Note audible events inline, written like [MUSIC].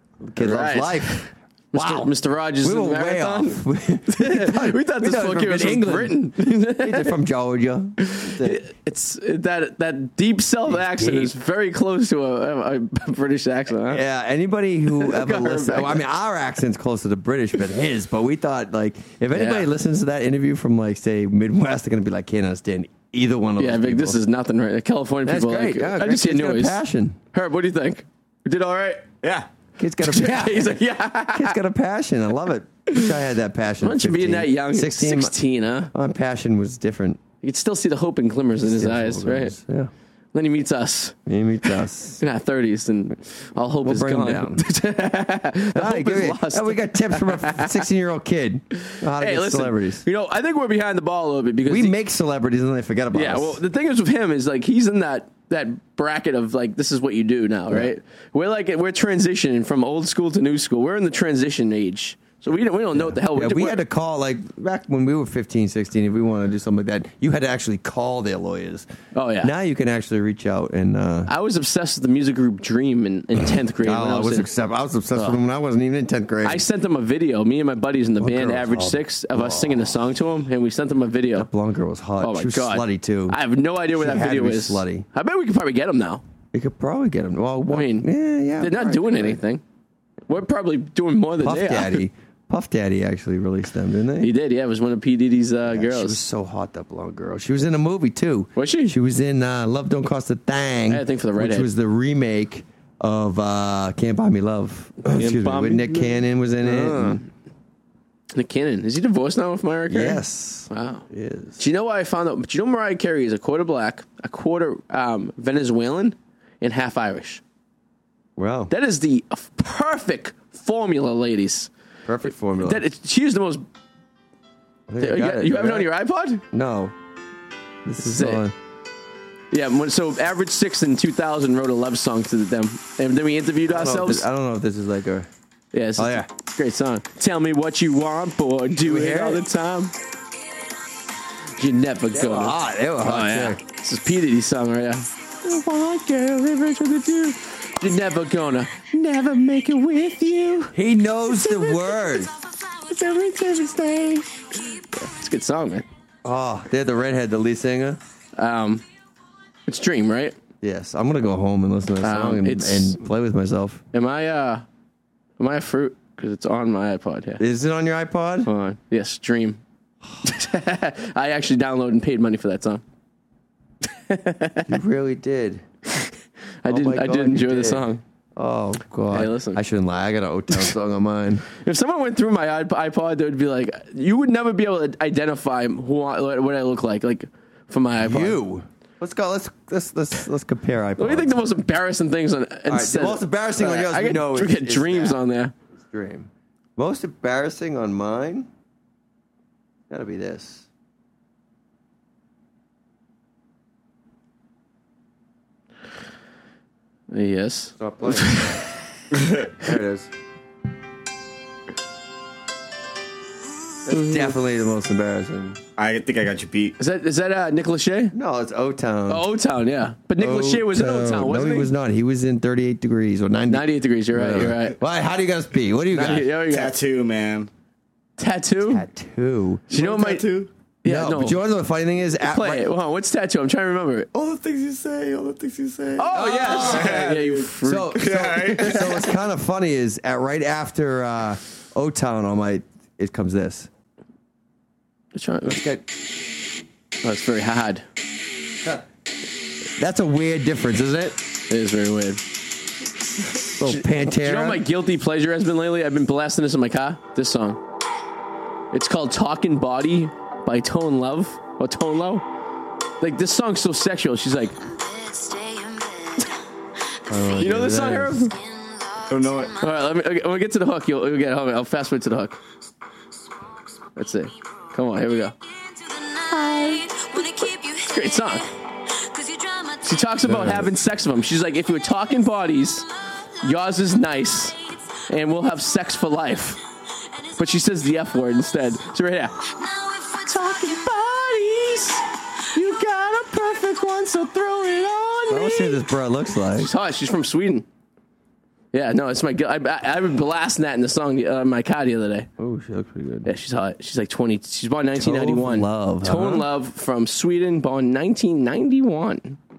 Kid loves Right. life. Mr. Wow, Mr. Rogers We in were the way marathon. [LAUGHS] off. we thought, We thought we this it fucking was from England. [LAUGHS] England. They're from Georgia. it's that that deep South accent deep. is very close to a, a British accent. Huh? Yeah, [LAUGHS] anybody who ever Got her listens. back. Well, I mean, our accent's closer to British than his, but we thought like if anybody Yeah. listens to that interview from like say Midwest, they're gonna be like, can't understand either one of Yeah, those. Vic, people. this is nothing right. The California that's people, like, great. yeah, I great just hear kid's got noise. passion. Herb, what do you think? We did all right. Yeah. Kid's [LAUGHS] got a yeah. He's like, yeah. kid's got a passion. I love it. Wish I had that passion. Why don't you 15. be in that young? 16, 16, huh? My passion was different. You could still see the hope and glimmers in his eyes, right? Yeah. Then he meets us He meets us. [LAUGHS] in our thirties, and all hope We'll is bring him gone. [LAUGHS] down. The All right, hope give is me- lost. oh, we got tips from a 16 year old kid on how to hey, get listen, celebrities. you know, I think we're behind the ball a little bit because We the- make celebrities and then they forget about Yeah, us. well, the thing is with him is like he's in that that bracket of like this is what you do now, right? We're like we're transitioning from old school to new school. We're in the transition age, so we don't we don't know what the hell Yeah, we're we doing. had to call like back when we were 15, 16, if we wanted to do something like that, you had to actually call their lawyers. Oh, yeah. Now you can actually reach out and uh I was obsessed with the music group Dream in, [CLEARS THROAT] in tenth grade. oh, when I was in- obsessed I was obsessed with them when I wasn't even in tenth grade. Oh. I sent them a video. Me and my buddies in the What band girl Oh, Average called? Six of us singing a song to him, and we sent them a video. Blonde girl was hot. Oh my she was god, slutty too. I have no idea where She that had to video be is. slutty. I bet we could probably get them now. You could probably get him. Well, I one- mean, yeah, yeah. they're not probably doing could. anything. We're probably doing more than Puff they are. Daddy, Puff Daddy actually released them, didn't [LAUGHS] they? He did, yeah. It was one of P Diddy's uh, Yeah, girls. She was so hot, that blonde girl. She was in a movie too. Was she? She was in uh, Love Don't Cost a Thing. I had a thing for the Which redhead. was the remake of uh, Can't Buy Me Love. [CLEARS THROAT] Excuse me. Buy With Me Nick Love. Ah, Cannon was in it. and- Nick Cannon. Is he divorced now with Mariah Carey? yes. Wow. Yes. Do you know why I found out? Do you know Mariah Carey is a quarter black, a quarter um, Venezuelan, and half Irish? Wow. That is the perfect formula, ladies. Perfect formula. That is, she is the most. uh, I think I You, got it. have it got on your iPod? No. This is Sick. on. Yeah. when- So Average Six in 2000 wrote a love song to them, and then we interviewed I don't, know if ourselves. this, I don't know if this is like a. yeah. It's Oh, just yeah. a Great song. Tell me what you want, boy. Do we it hear all it? the time. You're never They were gonna. hot. They were hot. Oh yeah, too. this is P Diddy's song right now. What girl ever with you? You're never gonna, never make it with you. He knows the words. It's every different thing. It's a good song, man. Oh, they had the redhead, the lead singer. Um, it's Dream, right? Yes, I'm gonna go home and listen to that Um, song and, it's- and play with myself. Am I uh, am I a fruit? Because it's on my iPod. Yeah. Is it on your [LAUGHS] iPod? Hold on. Yes, Dream. [LAUGHS] I actually downloaded and paid money for that song. You really did. I Oh did. my I God, did enjoy you the did. song. Oh god! Hey, listen. I shouldn't lie. I got an [LAUGHS] O Town song on mine. If someone went through my iP- iPod, they would be like, "You would never be able to identify who I, what I look like, like from my iPod." Let's go. Let's let's let's let's compare iPods. What do you think the most embarrassing things on? All right, the most embarrassing on yours I we get, know we is- get is dreams that. on there. dream? Most embarrassing on mine. Gotta be this. Yes. [LAUGHS] Stop playing. there it is. Mm-hmm. That's definitely the most embarrassing. I think I got you beat. Is that is that uh, Nick Lachey? No, it's O Town. Oh, O Town, yeah. But Nick Lachey was in O Town, No, wasn't he he? was not. He was in 38 degrees or 90. 98 degrees. You're right. You're right. Why? How do you guys be? What do you got? Oh, Yeah, we got Tattoo, man. tattoo. Tattoo. you know what my tattoo? yeah no. no, but you want to know the funny thing is? At play it. Hold on, what's tattoo? I'm trying to remember it. All the things you say, all the things you say. Oh, yes. yeah, you freak. So, so, [LAUGHS] so what's kind of funny is at right after uh, O Town on my it comes this. Which one- oh, Okay, it's very hard. [LAUGHS] that's a weird difference, isn't it? It is very weird. Little Pantera. You know what my guilty pleasure has been lately? I've been blasting this in my car. This song. It's called Talking Body by Tone Love or Tone Low. Like this song's so sexual. She's like, you know this song, that Harold? I don't know Oh, it. All right, let me. Okay, we'll get to the hook. You'll, you'll get. Hold on, I'll fast forward to the hook. Let's see. Come on, here we go. Great song. She talks about having sex with him. She's like, if we're talking bodies, yours is nice, and we'll have sex for life. But she says the F word instead. So right here. Talking bodies. You got a perfect one, so throw it on I want to see what this bro [LAUGHS] looks like. She's hot. She's from Sweden. Yeah, no, it's my. gu- I, I, I was blasting that in the song uh, my car the other day. Oh, she looks pretty Yeah, good. she's hot. She's like twenty. She's born nineteen ninety one. Tove Love, Tone huh? Love from Sweden, born nineteen ninety one.